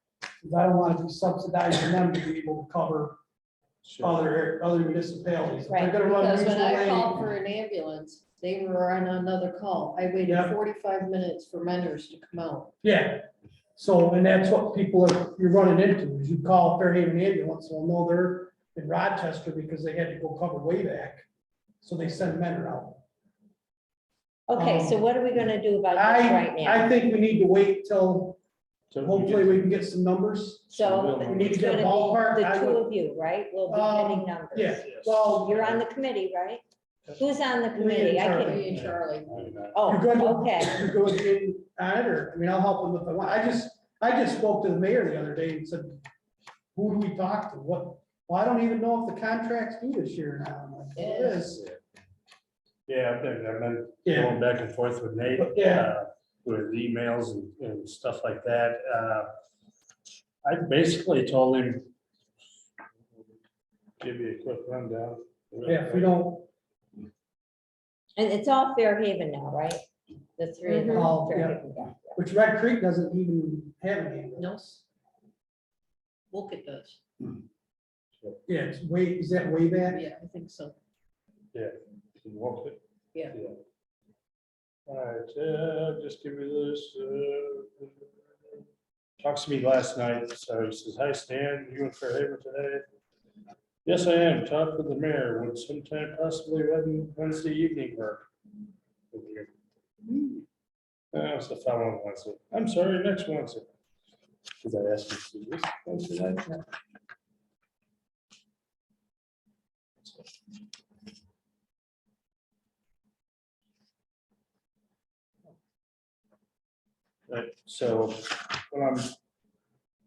Because I don't want to be subsidizing them to be able to cover other, other municipalities. If they're Right, gonna run because when mutual I aid- called for an ambulance, they were on another call. I waited Yeah. forty-five minutes for vendors to come out. Yeah, so, and that's what people are, you're running into, is you call Fairhaven ambulance, well, no, they're in Rochester because they had to go cover way back. So they send men around. Okay, so Um, what are we gonna do about this I, right now? I think we need to wait till, So we hopefully get- we can get some numbers. So We need it's to get gonna a be ballpark. the I two would- of you, right? We'll be Um, getting numbers. Yeah, well, You're on the committee, right? Who's on the Me and committee? I can, Charlie. Me and Charlie. oh, you're good, okay, you're good in on it, or, I mean, I'll help them if I want, I just, I just spoke to the mayor the other day and said, who do we talk to, what, well, I don't even know if the contracts due this year now, I'm like, well, it is. Yeah, I've been, I've been Yeah, going back and forth with Nate. Yeah. uh, With emails and, and stuff like that. Uh, I basically told him. Give you a quick rundown. yeah, if we don't, and it's all Fair Haven now, right? The three of them, Mhm. All, Fair yeah. Haven, yeah. which Red Creek doesn't even have an ambulance. Look at those. Yeah, it's way, is that way back? Yeah, I think so. Can you walk it? Yeah. All right, uh, just give me this, uh, talks to me last night, so he says, hi Stan, you in Fairhaven today? Yes, I am, talked with the mayor, would sometime possibly Wed- Wednesday evening work. with you?" Uh, it's the following Wednesday, I'm sorry, next Wednesday. Cause I asked him to do this Wednesday night. Right, so what I'm